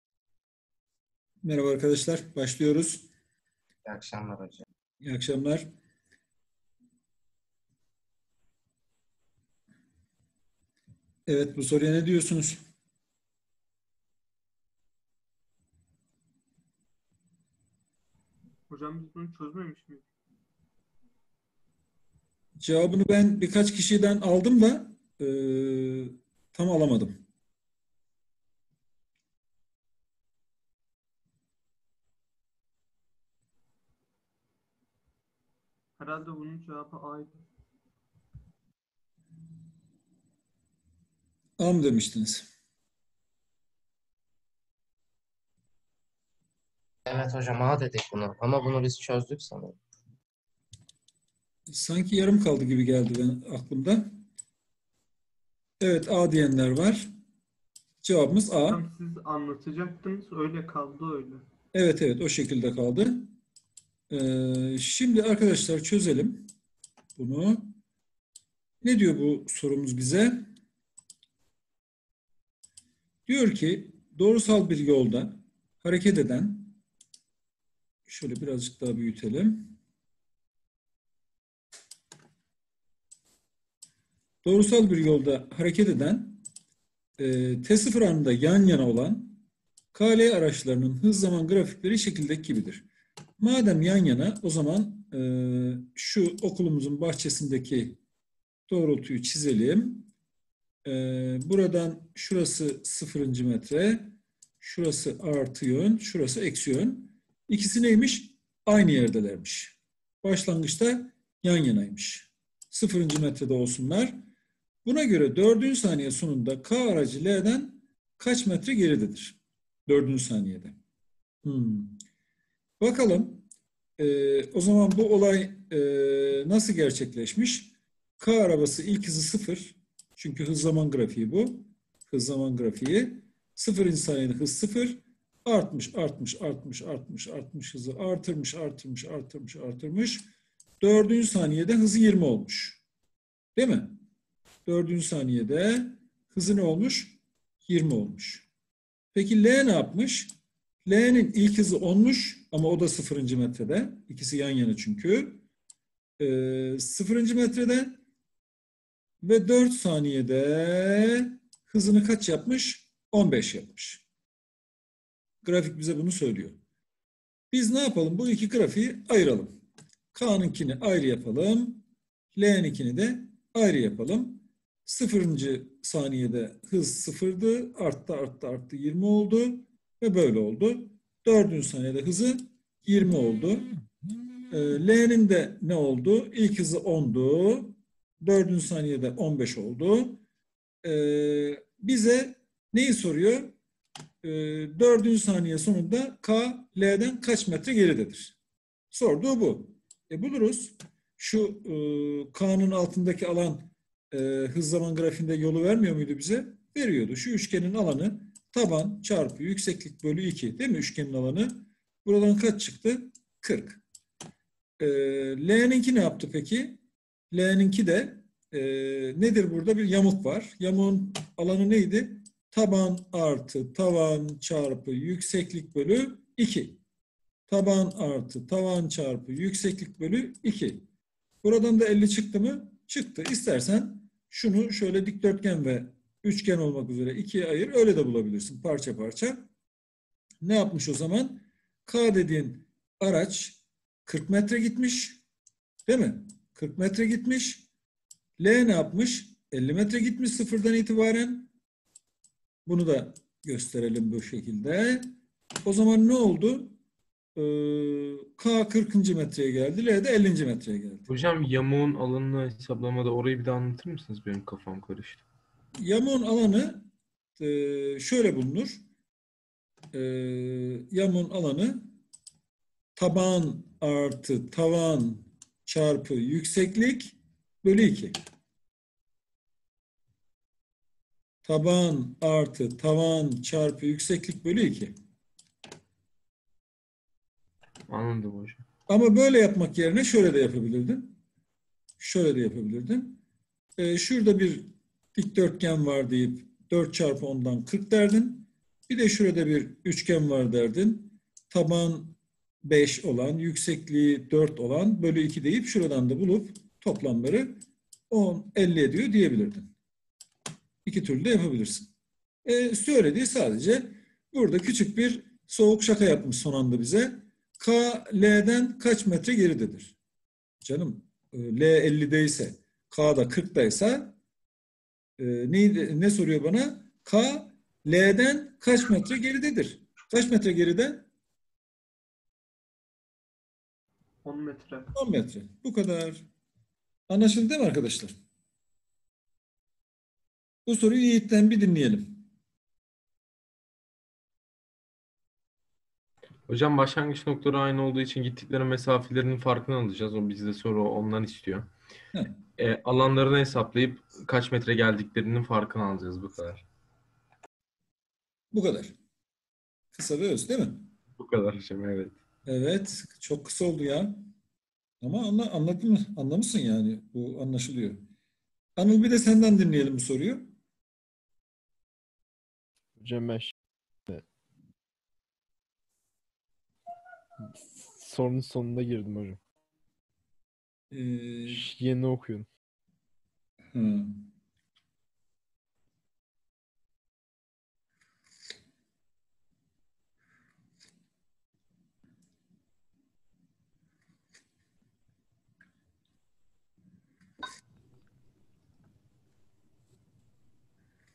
Merhaba arkadaşlar, başlıyoruz. İyi akşamlar hocam. İyi akşamlar. Evet, bu soruya ne diyorsunuz? Hocam biz bunu çözmemiş miyiz? Cevabını ben birkaç kişiden aldım da eee, tam alamadım. Herhalde bunun cevabı A'ydı. A mı demiştiniz? Evet hocam A dedik bunu ama bunu biz çözdük sanırım. Sanki yarım kaldı gibi geldi ben aklımda. Evet, A diyenler var. Cevabımız A. Hocam siz anlatacaktınız öyle kaldı öyle. Evet evet o şekilde kaldı. Ee, şimdi arkadaşlar çözelim bunu. Ne diyor bu sorumuz bize? Diyor ki doğrusal bir yolda hareket eden şöyle birazcık daha büyütelim. Doğrusal bir yolda hareket eden e, T0 anında yan yana olan KL araçlarının hız zaman grafikleri şekildeki gibidir. Madem yan yana o zaman e, şu okulumuzun bahçesindeki doğrultuyu çizelim. E, buradan şurası sıfırıncı metre, şurası artı yön, şurası eksi yön. İkisi neymiş? Aynı yerdelermiş. Başlangıçta yan yanaymış. Sıfırıncı metrede olsunlar. Buna göre dördüncü saniye sonunda K aracı L'den kaç metre geridedir? Dördüncü saniyede. Hmm. Bakalım. Ee, o zaman bu olay e, nasıl gerçekleşmiş? K arabası ilk hızı sıfır. Çünkü hız zaman grafiği bu. Hız zaman grafiği. Sıfırıncı saniyede hız sıfır. Artmış, artmış, artmış, artmış, artmış hızı artırmış, artırmış, artırmış, artırmış. Dördüncü saniyede hızı 20 olmuş. Değil mi? Dördüncü saniyede hızı ne olmuş? 20 olmuş. Peki L ne yapmış? L'nin ilk hızı 10'muş ama o da 0. metrede. İkisi yan yana çünkü. 0. metrede ve 4 saniyede hızını kaç yapmış? 15 yapmış. Grafik bize bunu söylüyor. Biz ne yapalım? Bu iki grafiği ayıralım. K'nınkini ayrı yapalım. L'ninkini de ayrı yapalım. Sıfırıncı saniyede hız sıfırdı. Arttı, arttı, arttı. 20 oldu. Ve böyle oldu. Dördüncü saniyede hızı 20 oldu. Ee, L'nin de ne oldu? İlk hızı 10'du. Dördüncü saniyede 15 oldu. Ee, bize neyi soruyor? Ee, dördüncü saniye sonunda K, L'den kaç metre geridedir? Sorduğu bu. E buluruz. Şu e, K'nın altındaki alan e, hız zaman grafiğinde yolu vermiyor muydu bize? Veriyordu. Şu üçgenin alanı taban çarpı yükseklik bölü 2 değil mi üçgenin alanı? Buradan kaç çıktı? 40. E, L'ninki ne yaptı peki? L'ninki de e, nedir burada? Bir yamuk var. Yamuğun alanı neydi? Taban artı tavan çarpı yükseklik bölü 2. Taban artı tavan çarpı yükseklik bölü 2. Buradan da 50 çıktı mı? Çıktı. İstersen şunu şöyle dikdörtgen ve üçgen olmak üzere ikiye ayır. Öyle de bulabilirsin parça parça. Ne yapmış o zaman? K dediğin araç 40 metre gitmiş. Değil mi? 40 metre gitmiş. L ne yapmış? 50 metre gitmiş sıfırdan itibaren. Bunu da gösterelim bu şekilde. O zaman ne oldu? Ee, K 40. metreye geldi. L de 50. metreye geldi. Hocam yamuğun alanını hesaplamada orayı bir daha anlatır mısınız? Benim kafam karıştı. Yamuğun alanı e, şöyle bulunur. E, yamuğun alanı taban artı tavan çarpı yükseklik bölü 2. Taban artı tavan çarpı yükseklik bölü 2. Anladım hocam. Ama böyle yapmak yerine şöyle de yapabilirdin. Şöyle de yapabilirdin. Ee, şurada bir dikdörtgen var deyip 4 çarpı 10'dan 40 derdin. Bir de şurada bir üçgen var derdin. Taban 5 olan, yüksekliği 4 olan bölü 2 deyip şuradan da bulup toplamları 10, 50 ediyor diyebilirdin. İki türlü de yapabilirsin. E, söylediği sadece burada küçük bir soğuk şaka yapmış son anda bize. K, L'den kaç metre geridedir? Canım e, L 50'deyse, K da 40'daysa e, neydi, ne soruyor bana? K, L'den kaç metre geridedir? Kaç metre geride? 10 metre. 10 metre. Bu kadar. Anlaşıldı değil mi arkadaşlar? Bu soruyu Yiğit'ten bir dinleyelim. Hocam başlangıç noktaları aynı olduğu için gittikleri mesafelerinin farkını alacağız. O bizde soru ondan istiyor. E, alanlarını hesaplayıp kaç metre geldiklerinin farkını alacağız bu kadar. Bu kadar. Kısa ve öz değil mi? Bu kadar hocam evet. Evet. Çok kısa oldu ya. Ama anla, anladın mı? Anlamışsın yani. Bu anlaşılıyor. Anıl bir de senden dinleyelim bu soruyu. Hocam ben şimdi sorunun sonuna girdim hocam. Ee, Yeni okuyorum. hı.